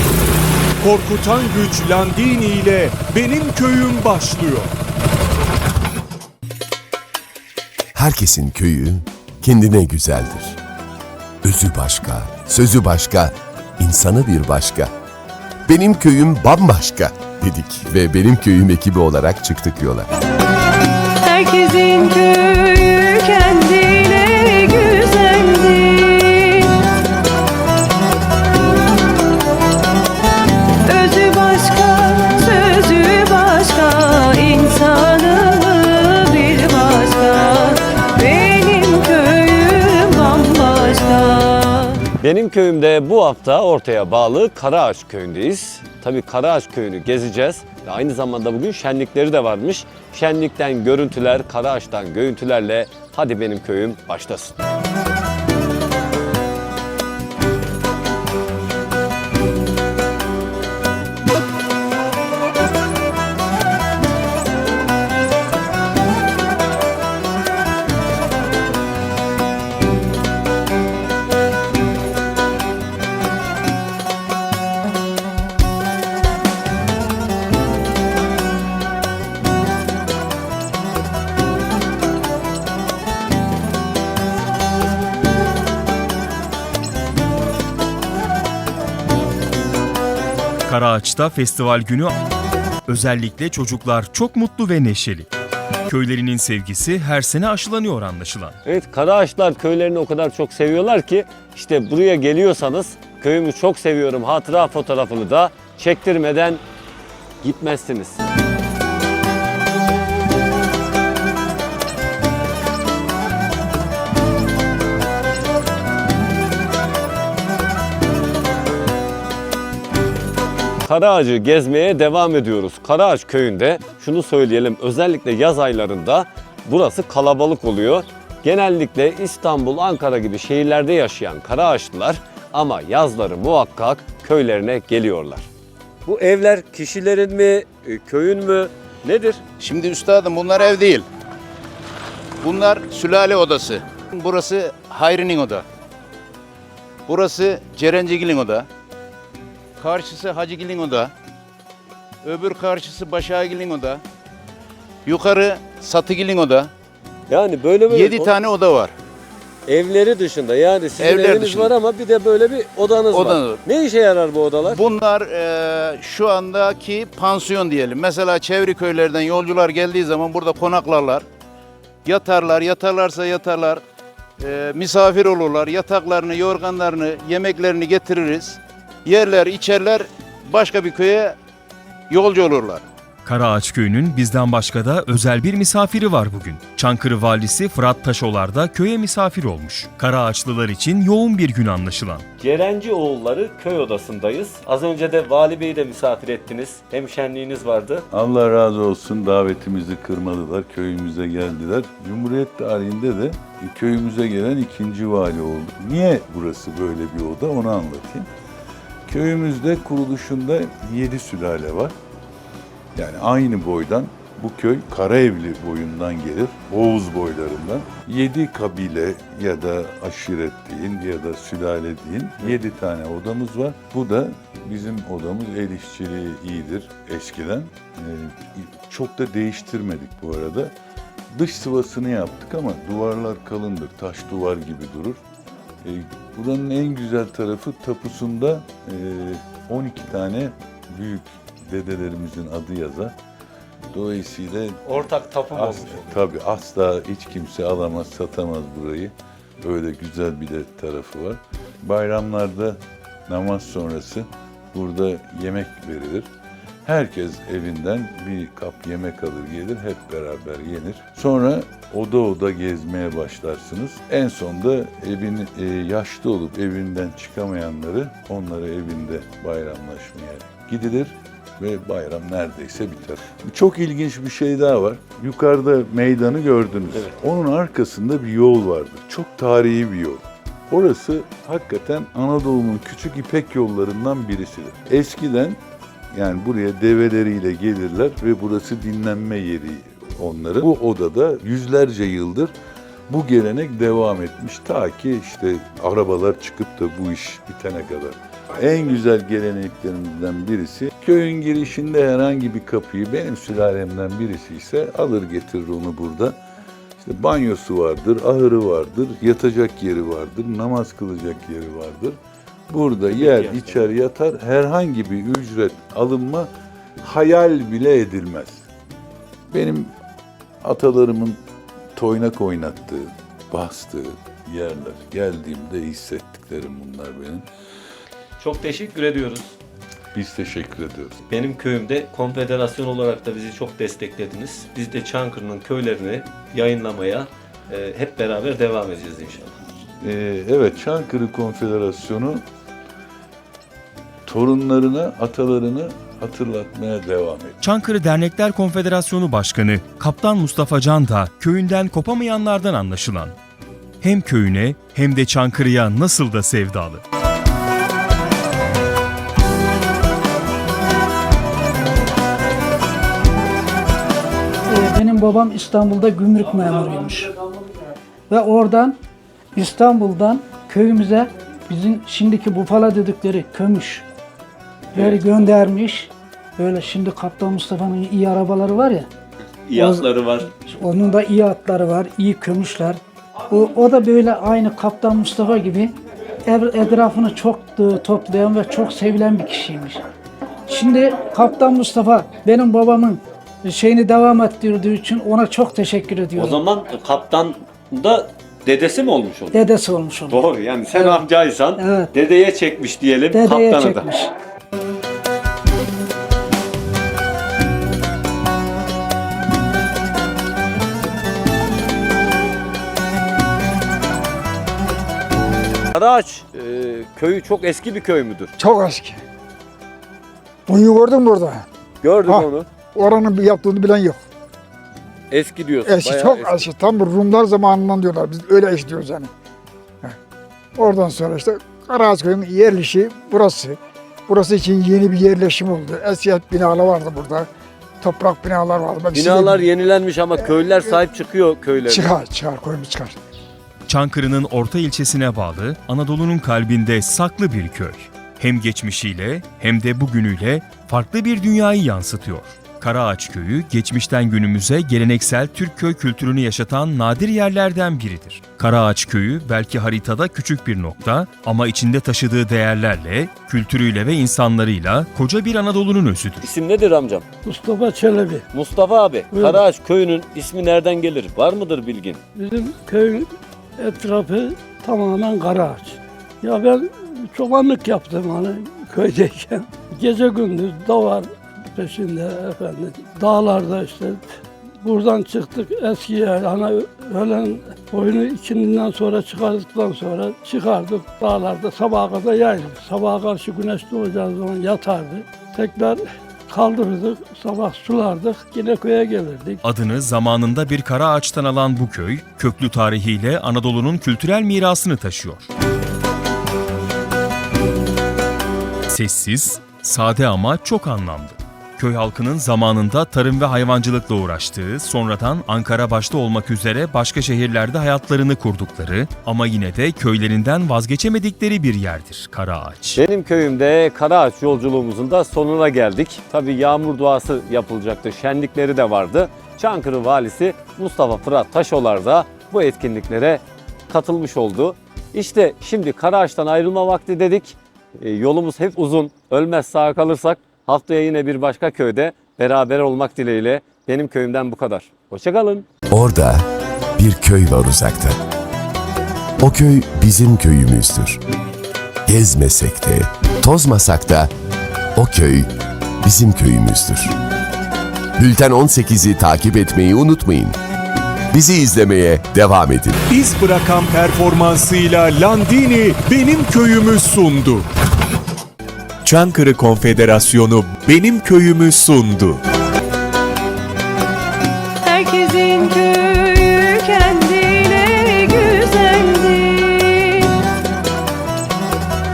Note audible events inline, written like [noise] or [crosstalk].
Korkutan Güç Landini ile Benim Köyüm başlıyor. Herkesin köyü kendine güzeldir. Özü başka, sözü başka, insanı bir başka. Benim köyüm bambaşka dedik ve benim köyüm ekibi olarak çıktık yola. Herkesin köyü kendine Benim köyümde bu hafta ortaya bağlı Karaağaç köyündeyiz. Tabii Karaağaç köyünü gezeceğiz ve aynı zamanda bugün şenlikleri de varmış. Şenlikten görüntüler, Karaağaç'tan görüntülerle hadi benim köyüm başlasın. Karaağaç'ta festival günü özellikle çocuklar çok mutlu ve neşeli. Köylerinin sevgisi her sene aşılanıyor anlaşılan. Evet Karaağaçlar köylerini o kadar çok seviyorlar ki işte buraya geliyorsanız köyümü çok seviyorum hatıra fotoğrafını da çektirmeden gitmezsiniz. Karaağaç'ı gezmeye devam ediyoruz. Karaağaç köyünde şunu söyleyelim özellikle yaz aylarında burası kalabalık oluyor. Genellikle İstanbul, Ankara gibi şehirlerde yaşayan Karaağaçlılar ama yazları muhakkak köylerine geliyorlar. Bu evler kişilerin mi, e, köyün mü nedir? Şimdi üstadım bunlar ev değil. Bunlar sülale odası. Burası Hayri'nin oda. Burası Cerencigil'in oda. Karşısı Hacıgil'in oda. Öbür karşısı Başagil'in oda. Yukarı Satıgil'in oda. Yani böyle böyle 7 tane oda var. evleri dışında yani sizin Evler eviniz dışında. var ama bir de böyle bir odanız var. Odanız var. Ne işe yarar bu odalar? Bunlar eee, şu andaki pansiyon diyelim. Mesela çevre köylerden yolcular geldiği zaman burada konaklarlar. Yatarlar, yatarlarsa yatarlar. Eee, misafir olurlar. Yataklarını, yorganlarını, yemeklerini getiririz. Yerler, içerler, başka bir köye yolcu olurlar. Karaağaç köyünün bizden başka da özel bir misafiri var bugün. Çankırı valisi Fırat Taşolar da köye misafir olmuş. Karaağaçlılar için yoğun bir gün anlaşılan. Cerenci oğulları köy odasındayız. Az önce de Vali Bey'i de misafir ettiniz. Hem şenliğiniz vardı. Allah razı olsun davetimizi kırmadılar, köyümüze geldiler. Cumhuriyet tarihinde de köyümüze gelen ikinci vali oldu. Niye burası böyle bir oda onu anlatayım. Köyümüzde kuruluşunda yedi sülale var. Yani aynı boydan bu köy Karaevli boyundan gelir, Oğuz boylarından. Yedi kabile ya da aşiret deyin ya da sülale deyin. Yedi tane odamız var. Bu da bizim odamız el işçiliği iyidir eskiden. Ee, çok da değiştirmedik bu arada. Dış sıvasını yaptık ama duvarlar kalındır, taş duvar gibi durur. Ee, buranın en güzel tarafı tapusunda e, 12 tane büyük dedelerimizin adı yazar. Dolayısıyla Ortak tapum As, tabii asla hiç kimse alamaz, satamaz burayı. Öyle güzel bir de tarafı var. Bayramlarda namaz sonrası burada yemek verilir. Herkes evinden bir kap yemek alır gelir, hep beraber yenir. Sonra oda oda gezmeye başlarsınız. En sonda evin e, yaşlı olup evinden çıkamayanları onları evinde bayramlaşmaya gidilir ve bayram neredeyse biter. Çok ilginç bir şey daha var. Yukarıda meydanı gördünüz. Evet. Onun arkasında bir yol vardır. Çok tarihi bir yol. Orası hakikaten Anadolu'nun küçük ipek yollarından birisidir. Eskiden yani buraya develeriyle gelirler ve burası dinlenme yeri onların. Bu odada yüzlerce yıldır bu gelenek devam etmiş ta ki işte arabalar çıkıp da bu iş bitene kadar. En güzel geleneklerimizden birisi köyün girişinde herhangi bir kapıyı benim sülalemden birisi ise alır getirir onu burada. İşte banyosu vardır, ahırı vardır, yatacak yeri vardır, namaz kılacak yeri vardır. Burada yer, içer, yatar herhangi bir ücret alınma hayal bile edilmez. Benim atalarımın toynak oynattığı, bastığı yerler. Geldiğimde hissettiklerim bunlar benim. Çok teşekkür ediyoruz. Biz teşekkür ediyoruz. Benim köyümde konfederasyon olarak da bizi çok desteklediniz. Biz de Çankırı'nın köylerini yayınlamaya e, hep beraber devam edeceğiz inşallah. Ee, evet Çankırı Konfederasyonu torunlarına, atalarını hatırlatmaya devam ediyor. Çankırı Dernekler Konfederasyonu Başkanı Kaptan Mustafa Can da köyünden kopamayanlardan anlaşılan. Hem köyüne hem de Çankırı'ya nasıl da sevdalı. Ee, Benim babam İstanbul'da gümrük memuruymuş. Ve oradan İstanbul'dan köyümüze bizim şimdiki bufala dedikleri kömüş böyle göndermiş. Böyle şimdi Kaptan Mustafa'nın iyi arabaları var ya. İyi atları var. Onun da iyi atları var, iyi kömüşler. O, o da böyle aynı Kaptan Mustafa gibi etrafını çok toplayan ve çok sevilen bir kişiymiş. Şimdi Kaptan Mustafa benim babamın şeyini devam ettirdiği için ona çok teşekkür O ediyorum. zaman kaptan da dedesi mi olmuş oldu? Dedesi olmuş onun. Doğru yani sen amcaysan Evet. dedeye çekmiş diyelim Dedeye kaptanı da. Karaağaç e, köyü çok eski bir köy müdür? Çok eski. Bunu gördün mü burada? Gördüm Ha. onu. Oranın bir yaptığını bilen yok. Eski diyorsun. Eski, bayağı çok eski. eski. Tam bu Rumlar zamanından diyorlar. Biz öyle eski diyoruz yani. Heh. Oradan sonra işte Karaağaçköy'ün yerleşi burası. Burası için yeni bir yerleşim oldu. Eski binalar vardı burada. Toprak binalar vardı. Bak size- Binalar yenilenmiş ama köylüler sahip çıkıyor köylerine. Çıkar, çıkar, koymuş çıkar. Çankırı'nın orta ilçesine bağlı Anadolu'nun kalbinde saklı bir köy. Hem geçmişiyle hem de bugünüyle farklı bir dünyayı yansıtıyor. Karaağaç Köyü geçmişten günümüze geleneksel Türk köy kültürünü yaşatan nadir yerlerden biridir. Karaağaç Köyü belki haritada küçük bir nokta ama içinde taşıdığı değerlerle, kültürüyle ve insanlarıyla koca bir Anadolu'nun özüdür. İsim nedir amcam? Mustafa Çelebi. Mustafa abi. Buyurun. Karaağaç köyünün ismi nereden gelir? Var mıdır bilgin? Bizim köyün etrafı tamamen kara ağaç. Ya ben çobanlık yaptım hani köydeyken. [laughs] Gece gündüz davar peşinde efendim. Dağlarda işte buradan çıktık eski yer. Hani öğlen oyunu ikindinden sonra çıkardıktan sonra çıkardık dağlarda sabaha kadar yayıldık. Sabaha karşı güneş doğacağı zaman yatardı. Tekrar kaldırırdık, sabah sulardık, yine köye gelirdik. Adını zamanında bir kara ağaçtan alan bu köy, köklü tarihiyle Anadolu'nun kültürel mirasını taşıyor. Sessiz, sade ama çok anlamlı. Köy halkının zamanında tarım ve hayvancılıkla uğraştığı, sonradan Ankara başta olmak üzere başka şehirlerde hayatlarını kurdukları ama yine de köylerinden vazgeçemedikleri bir yerdir Karaağaç. Benim köyümde Karaağaç yolculuğumuzun da sonuna geldik. Tabii yağmur duası yapılacaktı. Şenlikleri de vardı. Çankırı valisi Mustafa Fırat Taşolar da bu etkinliklere katılmış oldu. İşte şimdi Karaağaç'tan ayrılma vakti dedik. E, yolumuz hep uzun. Ölmez sağ kalırsak haftaya yine bir başka köyde beraber olmak dileğiyle benim köyümden bu kadar. Hoşçakalın. Orada bir köy var uzakta. O köy bizim köyümüzdür. Gezmesek de, tozmasak da o köy bizim köyümüzdür. Bülten 18'i takip etmeyi unutmayın. Bizi izlemeye devam edin. İz bırakan performansıyla Landini benim köyümü sundu. Çankırı Konfederasyonu benim köyümü sundu.